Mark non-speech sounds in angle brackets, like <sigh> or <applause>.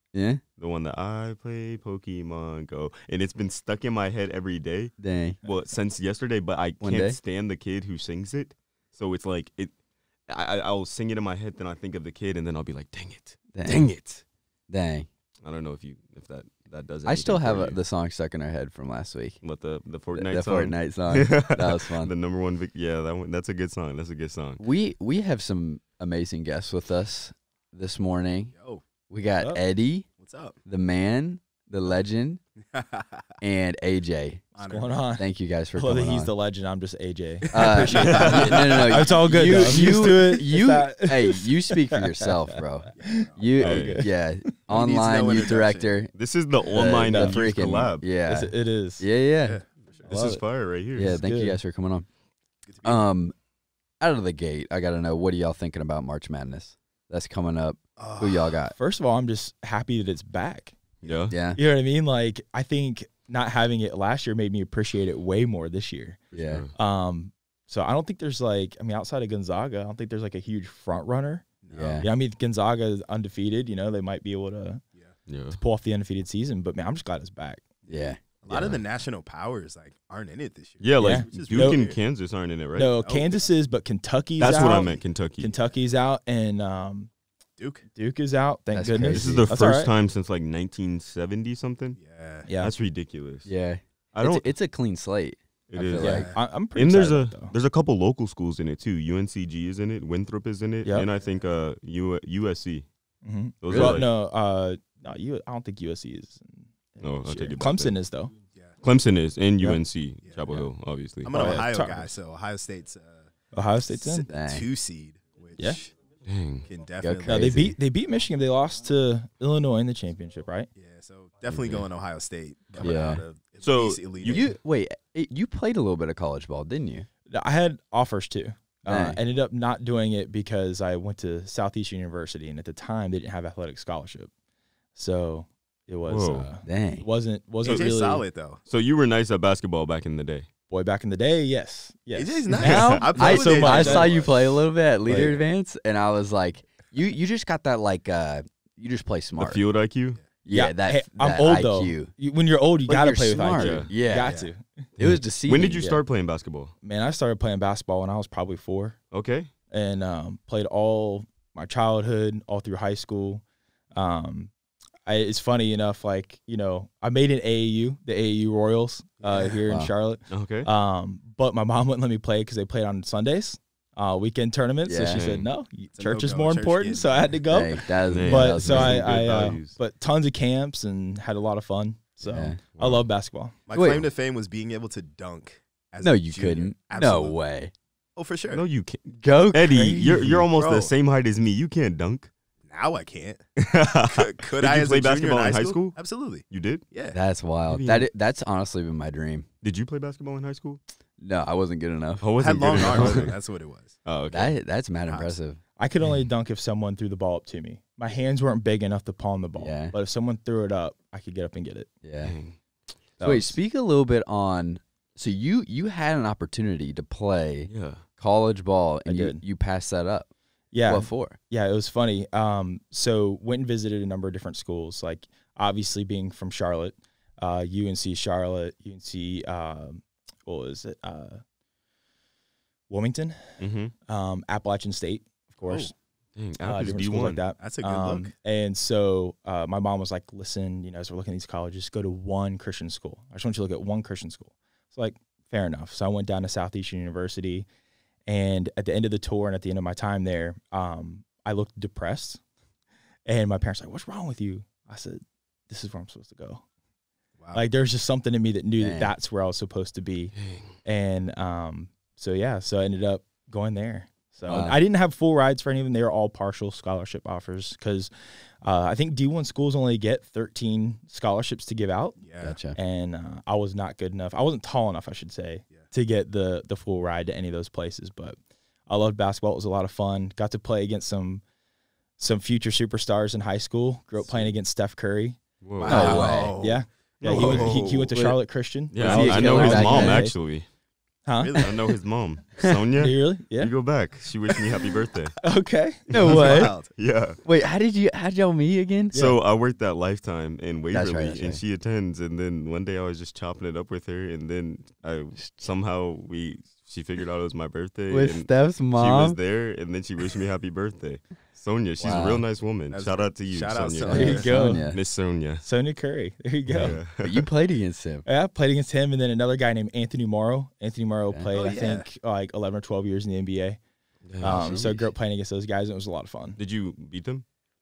Yeah. The one that I play Pokemon Go, and it's been stuck in my head every day. Dang. Well, since yesterday, but I One can't day? stand the kid who sings it. So it's like it. I I- I'll sing it in my head, then I think of the kid, and then I'll be like, "Dang it, Dang. dang it." Dang. I don't know if you if that that does. I still have for uh the song stuck in our head from last week. What the the The, Fortnite the song. Fortnite song. <laughs> that was fun. the number one. Yeah, that one. That's a good song. That's a good song. We we have some amazing guests with us this morning. Yo, We got What's up? Eddie, what's up? the man, the legend, <laughs> and AJ. What's going on? Thank you guys for Well, coming he's on. the legend. I'm just AJ. Uh, <laughs> <laughs> appreciate that. no, no, no. It's all good, You, though. You, used to it. You, hey, you speak for yourself, bro. You, Okay. yeah, no online youth director. This is the the- online the youth freaking collab. Yeah, It's- it is. yeah, yeah, Yeah, sure. This is it. fire right here. yeah. is Thank you guys for coming on. Good to be here. Um, out of the gate, I gotta know what are y'all thinking about March Madness? That's coming up. Who y'all got? First of all, I'm just happy that it's back. Yeah. Yeah, You know what I mean? Like, I think not having it last year made me appreciate it way more this year. yeah. Um, so I don't think there's like, I mean, outside of Gonzaga, I don't think there's like a huge front runner. No. Yeah. Yeah, I mean, Gonzaga is undefeated. You know, they might be able to, Yeah. to pull off the undefeated season. But man, I'm just glad it's back. Yeah, A lot of the national powers like aren't in it this year. Yeah, like Yeah. Duke really and weird. Kansas aren't in it, right? No. Kansas is, but Kentucky's That's out. what I meant. Kentucky. Kentucky's out, and um, Duke. Duke is out. Thank That's goodness. This is the That's first right. time since like 1970 something. Yeah. Yeah, That's ridiculous. yeah. I don't. it's a clean slate. It I is. feel yeah. like- I, I'm pretty And there's a though. there's a couple local schools in it too. UNCG is in it. Winthrop is in it, Yep. and I think uh U- USC. Mhm. Those Really? are like, no, uh, no, you. I don't think USC is. No, in I'll take it Clemson then. is though. Yeah. Clemson is and Yep. UNC Chapel Yeah. Hill, obviously. I'm an Oh. Ohio Tar- guy, so Ohio State's uh, Ohio State's in. s- Dang. two seed, which Yeah. Dang. can definitely. No, they beat they beat Michigan. They lost to Illinois in the championship, right? Yeah, so definitely Mhm. going Ohio State. Coming Yeah. out of So, elite You- You wait. It, you played a little bit of college ball, didn't you? I had offers too. Uh, ended up not doing it because I went to Southeastern University, and at the time they didn't have athletic scholarship, so it was uh, Dang. wasn't wasn't AJ's really solid though. So you were nice at basketball back in the day. Boy back in the day. Yes, yes. AJ's nice. Now I I, so AJ. I I saw you play a little bit at Leader Like- Advance, and I was like, you you just got that like uh you just play smart. The field IQ. yeah, Yeah, that, hey, I'm that old IQ. though. You- when you're old, you But gotta play smart. with IQ. Yeah. got Yeah. to. It was deceiving. When did you yeah. start playing basketball? Man, I started playing basketball when I was probably four, Okay. and um, played all my childhood, all through high school. Um, I, it's funny enough, like you know, I made an AAU, the AAU Royals, uh, Yeah. here Wow. in Charlotte. Okay. Um, but my mom wouldn't let me play because they played on Sundays, uh, weekend tournaments. Yeah. So she said, "No, It's church is no-go. more Church important." gets So I had to go. Hey, that is, Dang. that But so. I, I uh, but tons of camps and had a lot of fun. So Yeah. I love basketball. My Wait. claim to fame was being able to dunk. As No, a you junior. couldn't. Absolutely. No way. Oh, for sure. No, you can't. Go Eddie, crazy. you're you're almost Bro. the same height as me. You can't dunk. Now I can't. <laughs> Could, could I you as play a basketball in in high school? Absolutely. You did? Yeah. That's wild. Maybe- That that's honestly been my dream. Did you play basketball in high school? No, I wasn't good enough. I wasn't had good long enough. arms. That's what it was. Oh, okay. That that's mad Props. impressive. I could only <laughs> dunk if someone threw the ball up to me. My hands weren't big enough to palm the ball. Yeah. But if someone threw it up, I could get up and get it. Yeah. Mm. Dang. That Wait, speak a little bit on. So you you had an opportunity to play Yeah. college ball, and you you passed that up. Yeah. What for? Yeah, it was funny. Um, so went and visited a number of different schools. Like obviously being from Charlotte, uh, UNC Charlotte, UNC. Um, what was it? Uh, Wilmington, Mm-hmm. um, Appalachian State, of course. Dang. uh, different schools like that. That's a good Um, look. And so uh, my mom was like, "Listen, you know, as we're looking at these colleges, go to one Christian school. I just want you to look at one Christian school." So like, fair enough. So I went down to Southeastern University, and at the end of the tour and at the end of my time there, um, I looked depressed, and my parents were like, "What's wrong with you?" I said, "This is where I'm supposed to go." Wow. Like there's just something in me that knew Dang. that that's where I was supposed to be, and um, so yeah, so I ended up going there. So Wow. I didn't have full rides for any of them; they were all partial scholarship offers because uh, I think D1 schools only get 13 scholarships to give out, Yeah. Gotcha. and uh, I was not good enough. I wasn't tall enough, I should say, Yeah. to get the the full ride to any of those places. But I loved basketball; it was a lot of fun. Got to play against some some future superstars in high school. Grew up playing against Steph Curry. Whoa. No way. Yeah, yeah. He went, he, he went to Whoa. Charlotte Christian. Yeah, Was he a I, I know his mom in the day? actually. Huh? Really? I know his mom, <laughs> Sonia. You really? Yeah. You go back. She wished me happy birthday. <laughs> Okay. <laughs> No way. wild. Yeah. Wait, how did you how did y'all meet again? So I worked that Lifetime in Waverly, That's right, that's and right. she attends. And then one day I was just chopping it up with her, and then I somehow we she figured out it was my birthday, With Steph's she was there, and then she wished me happy birthday. Sonia, she's Wow. a real nice woman. That's Shout out to you, Shout out, Sonia. Sonia. There you go. Sonia. Miss Sonia. Sonia Curry. There you go. Yeah. You played against him. Yeah, I played against him and then another guy named Anthony Morrow. Anthony Morrow Okay. played, Oh, I think, like 11 or 12 years in the NBA. Um, so I grew up playing against those guys and it was a lot of fun. Did you beat them?